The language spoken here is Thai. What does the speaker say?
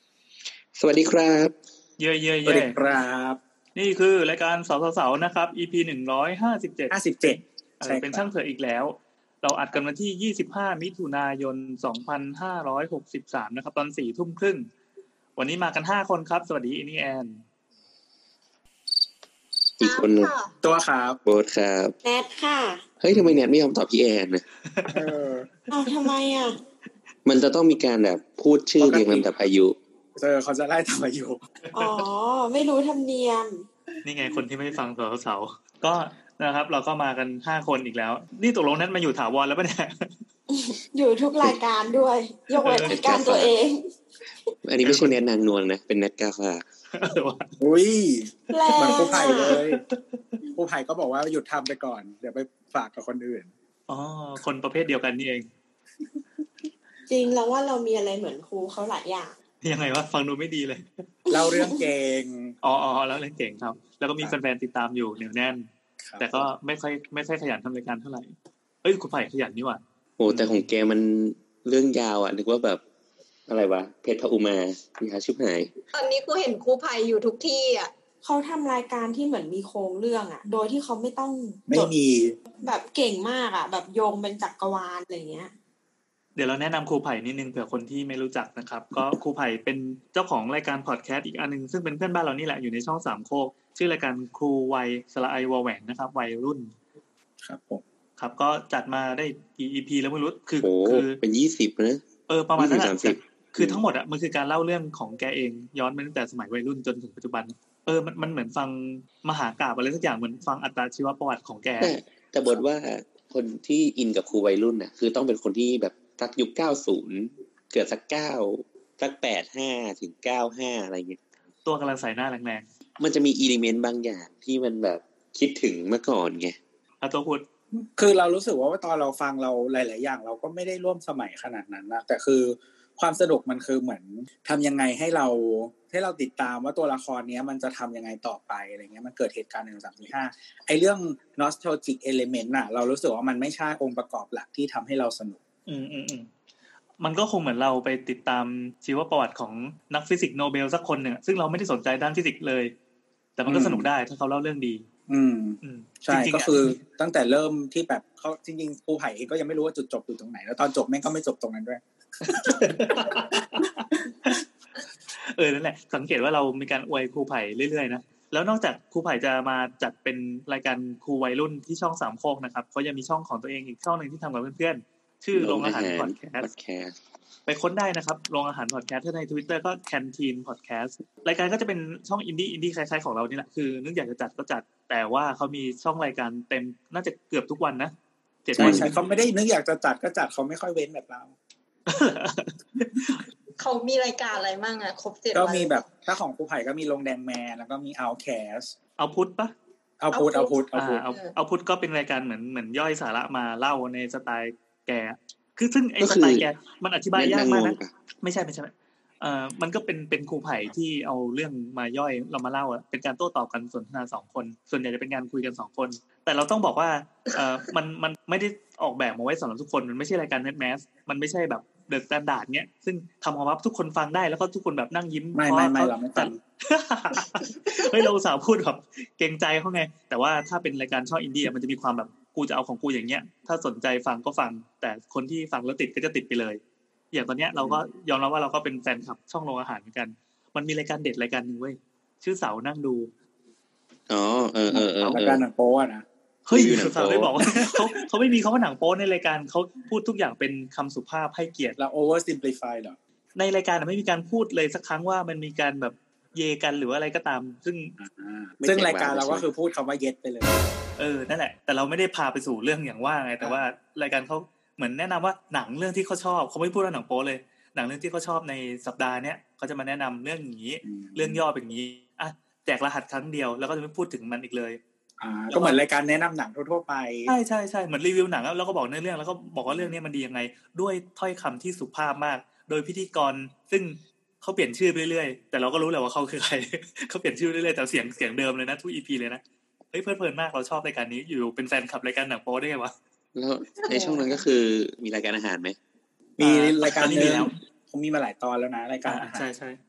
สวัสดีครับ เย่เย่ สวัส เย่ ดีครับ นี่คือรายการสาวสาวๆนะครับ EP หนึ่งร้อยห้าสิบเจ็ด ห้าสิบเจ็ด ใช่ครับ เป็นช่างเถอะอีกแล้ว เราอัดกันวันที่ยี่สิบห้ามิถุนายนสองพันห้าร้อยหกสิบสามนะครับ ตอนสี่ทุ่มครึ่ง วันนี้มากันห้าคนครับ สวัสดีอินี่แอน อีกคนหนึ่ง ค่ะ ตัวครับ โบสครับ แนทค่ะ เฮ้ยทำไมเนี่ยไม่ยอมตอบพี่แอนนะ เออ อ้าวทำไมอ่ะ มันจะต้องมีการแบบพูดชื่อเรียงลำดับอายุ เจอเขาจะไล่ทำไมอยู่ อ๋อ ไม่รู้ธรรมเนียม นี่ไงคนที่ไม่ได้ฟังสาวสาวๆก็นะครับ เราก็มากันห้าคนอีกแล้ว นี่ตกลงนั้นมาอยู่ถาวรแล้วปะเนี่ย อยู่ทุกรายการด้วย ยกเว้นรายการตัวเอง อันนี้ไม่ใช่แนทนางนวลนะ เป็นแนทกาฟา อุ้ย แรง เหมือนครูไผ่ อ่ะ เลยครูไผ่ก็บอกว่าหยุดทำไปก่อน เดี๋ยวไปฝากกับคนอื่น อ๋อ คนประเภทเดียวกันนี่เอง จริงเราว่าเรามีอะไรเหมือนครูเขาหลายอย่าง ยังไงวะฟังดูไม่ดีเลย เล่าเรื่องเก่ง อ๋ออ๋อแล้วเล่นเก่งครับ แล้วก็มีแฟนๆติดตามอยู่เหนียวแน่น ครับ แต่ก็ไม่ค่อยไม่ค่อยขยันทำรายการเท่าไหร่ เอ้ยคุณไผ่ขยันนี่หว่า โอ้แต่ของแกมันเรื่องยาวอ่ะ นึกว่าแบบอะไรวะ เพชรพระอุมาพิหาชิบหาย ตอนนี้กูเห็นครูภัยอยู่ทุกที่อ่ะ เขาทำรายการที่เหมือนมีโครงเรื่องอ่ะ โดยที่เขาไม่ต้อง ไม่ จด มี แบบเก่งมากอ่ะ แบบโยงเป็นจักรวาลอะไรเงี้ย เดี๋ยวเราแนะนำครูไผ่นิดนึงเผื่อคนที่ไม่รู้จักนะครับ ก็ครูไผ่เป็นเจ้าของรายการพอดแคสต์อีกอันหนึงซึ่งเป็นเพื่อนบ้านเรานี่แหละอยู่ในช่องสามโคกชื่อรายการครูวัยสละไอวอแหวงนะครับวัยรุ่น ครับผม ครับก็จัดมาได้กี่ EP แล้วไม่รู้คือ โอ้ คือ เป็นยี่สิบนะ เออประมาณนั้นแหละ 20-30 คือทั้งหมดอ่ะมันคือการเล่าเรื่องของแกเองย้อนไปตั้งแต่สมัยวัยรุ่นจนถึงปัจจุบัน เออมันมันเหมือนฟังมหากาบอะไรสักอย่างเหมือนฟังอัตราชีวประวัติของแก แต่แต่บทว่าคนที่อินกับครูวัยรุ่นน่ะ คือต้องเป็นคนที่แบบสักยุคเก้าศูนย์เกิดสักเก้าสักแปดห้าถึงเก้าห้าอะไรเงี้ย ตัวกำลังใส่หน้าแรง มันจะมีอิเลเมนต์บางอย่างที่มันแบบคิดถึงเมื่อก่อนไง ๆแล้วตัวพูด คือเรารู้สึกว่าตอนเราฟังเราหลาย ๆ อย่าง เราก็ไม่ได้ร่วมสมัยขนาดนั้นนะแต่คือความสนุกมันคือเหมือนทำยังไงให้เราให้เราติดตามว่าตัวละครเนี้ยมันจะทำยังไงต่อไปอะไรเงี้ยมันเกิดเหตุการณ์หนึ่งสามสี่ห้า ไอเรื่อง nostalgic element น่ะ เรารู้สึกว่ามันไม่ใช่องค์ประกอบหลักที่ทำให้เราสนุก อืมอืมอืมมันก็คงเหมือนเราไปติดตามชีวประวัติของนักฟิสิกส์โนเบลสักคนหนึ่งอะซึ่งเราไม่ได้สนใจด้านฟิสิกส์เลย แต่มันก็ อืม สนุกได้ถ้าเขาเล่าเรื่องดี อืม อืม ใช่ จริงๆ ก็ อะ คือตั้งแต่เริ่มที่แบบเขาจริงๆครูไผ่เองก็ยังไม่รู้ว่าจุดจบอยู่ตรงไหน แล้วตอนจบแม่งก็ไม่จบตรงนั้นด้วย เออนั่นแหละสังเกตว่าเรามีการอวยครูไผ่เรื่อยๆนะแล้วนอกจากครูไผ่จะมาจัดเป็นรายการครูวัยรุ่นที่ช่องสามโคกนะครับเขายังมีช่องของตัวเองอีกช่องหนึ่งที่ทำกับเพื่อนๆชื่อโรงอาหารพอดแคส podcast ไปค้นได้นะครับ โรงอาหารพอดแคสต์ถ้าใน Twitter ก็ Canteen Podcast รายการก็จะเป็นช่องอินดี้อินดี้คล้ายๆของเรานี่แหละ คือนึกอยากจะจัดก็จัด แต่ว่าเขามีช่องรายการเต็มน่าจะเกือบทุกวันนะเจ็ด ใช่ วัน ใช่เขาไม่ได้นึกอยากจะจัดก็จัดเขาไม่ค่อยเว้นแบบเรา เขามีรายการอะไรมั่งอ่ะ ครบเจ็ด ก็ วัน มีแบบถ้าของครูไผ่ก็มีลงแดงแมนแล้วก็มีเอาแคส เอาพุทธปะ เอาพูดเอาพูดเอา อ่า พูด เอาเอาพุทธก็เป็นรายการเหมือนเหมือนย่อยสาระมาเล่าในสไตล์แก คือซึ่งไอ้ ก็ ส คือ ไตล์แก มันอธิบายยากมาก แะนำวนะงป ไม่ใช่ไม่ใช่ไม่เอ่อมันก็เป็นเป็นครูไผ่ที่เอาเรื่องมาย่อยเรามาเล่าอะเป็นการโต้ตอบกันสนทนาสองคน ส่วนใหญ่จะเป็นการคุยกันสองคน แต่เราต้องบอกว่าเอ่อมันมันไม่ได้ออกแบบมาไว้สำหรับทุกคน มันไม่ใช่รายการเน็ตแมส มันไม่ใช่แบบเดอะสแตนดาร์ดเนี้ย ซึ่งทำออกมาทุกคนฟังได้แล้วก็ทุกคนแบบนั่งยิ้ม ไม่ พะ ไม่ไม่ ข เราไม่ตัด เฮ้ยเราอุตสาวพูดแบบเกรงใจเขาไง แต่ว่าถ้าเป็นรายการช่องอินเดียมันจะมีความแบบกูจะเอาของกูอย่างเงี้ย ถ้าสนใจฟังก็ฟัง แต่คนที่ฟังแล้วติดก็จะติดไปเลย อย่างตอนเนี้ยเราก็ยอมรับว่าเราก็เป็นแฟนคลับช่องโรงอาหารเหมือนกัน มันมีรายการเด็ดรายการหนึ่งเว้ยชื่อเสานั่งดู อ๋อเออเออเออ ราย เอ การ อ หนังโป๊อะนะ เฮ้ย รีวิวหนังโป๊ เสาได้บอกว่า เขาเขาไม่มีเขาว่าหนังโป๊ในรายการเขาพูดทุกอย่างเป็นคำสุภาพให้เกียรติ เราโอเวอร์ซิมพลิฟายหรอ ในรายการน่ะไม่มีการพูดเลยสักครั้งว่ามันมีการแบบเยกันหรือว่าอะไรก็ตาม ซึ่ง อ่าซึ่งรายการเราก็คือพูดคำว่าเย็ดไปเลย เออ นั่นแหละ แต่เราไม่ได้พาไปสู่เรื่องอย่างว่าไง แต่ว่ารายการเขาเหมือนแนะนำว่าหนังเรื่องที่เขาชอบ เขาไม่พูดว่าหนังโป๊เลย หนังเรื่องที่เขาชอบในสัปดาห์เนี้ยเขาจะมาแนะนำเรื่องอย่างนี้ เรื่องย่อเป็นอย่างนี้ อ่ะ แจกรหัสครั้งเดียว แล้วก็จะไม่พูดถึงมันอีกเลย อ่าก็เหมือนรายการแนะนำหนังทั่วๆไป ใช่ใช่ใช่เหมือนรีวิวหนังแล้วเราก็บอกเนื้อเรื่องแล้วก็บอกว่าเรื่องนี้มันดียังไง ด้วยถ้อยคำที่สุภาพมาก โดยพิธีกรซึ่งเขาเปลี่ยนชื่อไปเรื่อยๆ แต่เราก็รู้แหละว่าเขาคือใคร เขาเปลี่ยนชื่อไปเรื่อยๆแต่เสียงเสียงเดิมเลยนะทุกอีพีเลยนะเฮ้ยเพลิดเพลินมากเราชอบรายการนี้อยู่เป็นแฟนคลับรายการหนังโป๊ได้ไงวะ แล้วในช่องนั้นก็คือมีรายการอาหารไหม มีรายการ ตอนนี้ ห มี นึ่ง แล้ว ผมมีมาหลายตอนแล้วนะรายการ อ่า อาหาร ใช่ใช่